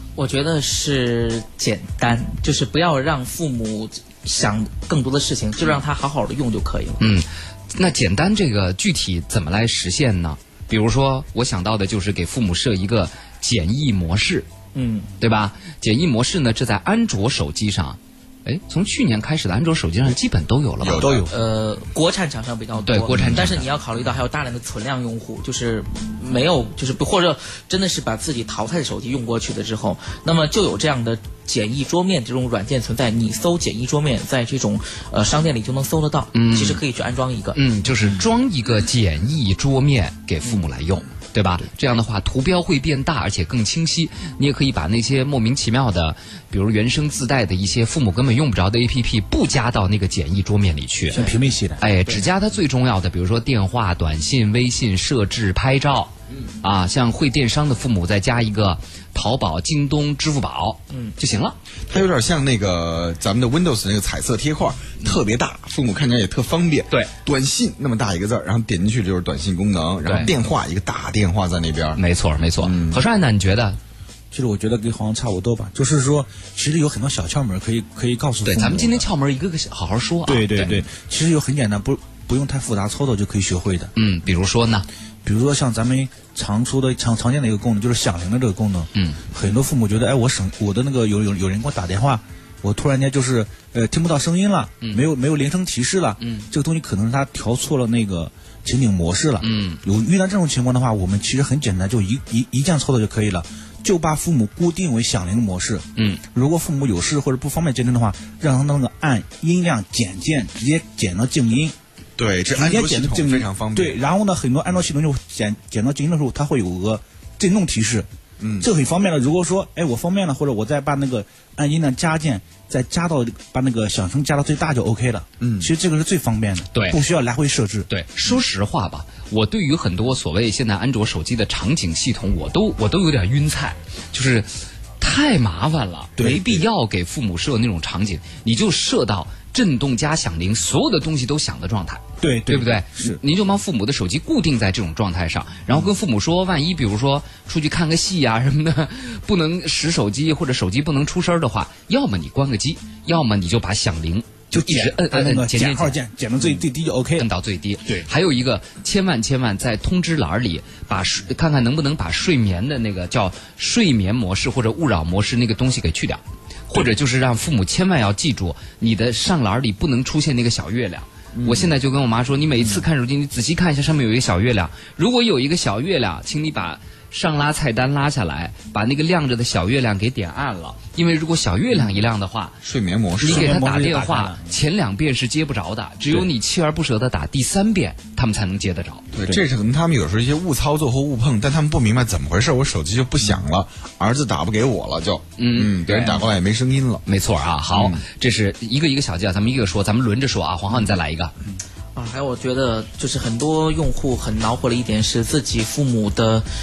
我觉得是简单，就是不要让父母想更多的事情，就让他好好的用就可以了。嗯，那简单这个具体怎么来实现呢？比如说，我想到的就是给父母设一个简易模式，嗯，对吧？简易模式呢，这在安卓手机上，哎，从去年开始的安卓手机上基本都有了吧？有的都有呃，国产厂商比较多，对国产厂商但是你要考虑到还有大量的存量用户，就是没有，就是不或者真的是把自己淘汰的手机用过去了之后，那么就有这样的简易桌面这种软件存在，你搜简易桌面，在这种呃商店里就能搜得到，嗯，其实可以去安装一个，嗯，就是装一个简易桌面给父母来用，对吧？这样的话，图标会变大，而且更清晰。你也可以把那些莫名其妙的，比如原生自带的一些父母根本用不着的 APP，不加到那个简易桌面里去。屏蔽系的。哎，只加它最重要的，比如说电话、短信、微信、设置、拍照，嗯啊，像会电商的父母再加一个淘宝、京东、支付宝，嗯，就行了。它有点像那个咱们的 Windows 那个彩色贴块，特别大，父母看起来也特方便。对，短信那么大一个字儿，然后点进去就是短信功能，然对嗯后电话一个大电话在那边儿。没错，没错。嗯何帅呢？你觉得？其实我觉得跟黄差不多吧，就是说，其实有很多小窍门可以可以告诉对，父母咱们今天的窍门一个个好好说啊。对对对，其实有很简单，不不用太复杂操作就可以学会的。嗯，比如说呢？比如说像咱们常出的常常见的一个功能就是响铃的这个功能，嗯，很多父母觉得，哎，我省我的那个有有有人给我打电话，我突然间就是呃听不到声音了，嗯没有没有铃声提示了，嗯，这个东西可能是他调错了那个情景模式了，嗯，有遇到这种情况的话，我们其实很简单，就一一一键操作就可以了。就把父母固定为响铃模式。嗯，如果父母有事或者不方便接听的话，让他那个按音量减键，直接减到静音。对，这直安接卓系点统静音非常方便。对，然后呢，很多安卓系统嗯就点点到静音的时候，它会有个震动提示，嗯，这很方便了。如果说，哎，我方便了，或者我再把那个按音量加键再加到把那个响声加到最大就 OK 了。嗯，其实这个是最方便的，对不需要来回设置。对，说实话吧，我对于很多所谓现在安卓手机的场景系统，我都我都有点晕菜，就是太麻烦了，对没必要给父母设那种场景，你就设到震动加响铃，所有的东西都响的状态。对对不对？是您就帮父母的手机固定在这种状态上，然后跟父母说，万一比如说出去看个戏啊什么的，不能使手机或者手机不能出声儿的话，要么你关个机，要么你就把响铃就一直减摁摁按那摁个减减减嗯号减。键减到最最低就 OK 摁了。到最低。对还有一个，千万千万在通知栏里把睡看看能不能把睡眠的那个叫睡眠模式或者勿扰模式那个东西给去掉，或者就是让父母千万要记住，你的上栏里不能出现那个小月亮。嗯我现在就跟我妈说，你每次看手机，你仔细看一下上面有一个小月亮。如果有一个小月亮，请你把上拉菜单拉下来，把那个亮着的小月亮给点暗了。因为如果小月亮一亮的话，睡眠模式你是给他跟打王菲电打开话了，前两遍是接不着的，只有对你锲而不舍的打第三遍，他们才能接得着。对，这是可能他们有时候一些误操作或误碰，但他们不明白怎么回事，我手机就不响了，儿子打不给我了，就嗯，别人打过来也没声音了。没错啊，好，这是一个一个小技巧，咱们一个一个说，咱们轮着说啊。黄浩，你再来一个。啊，还有我觉得就是很多用户很恼火的一点是自己父母的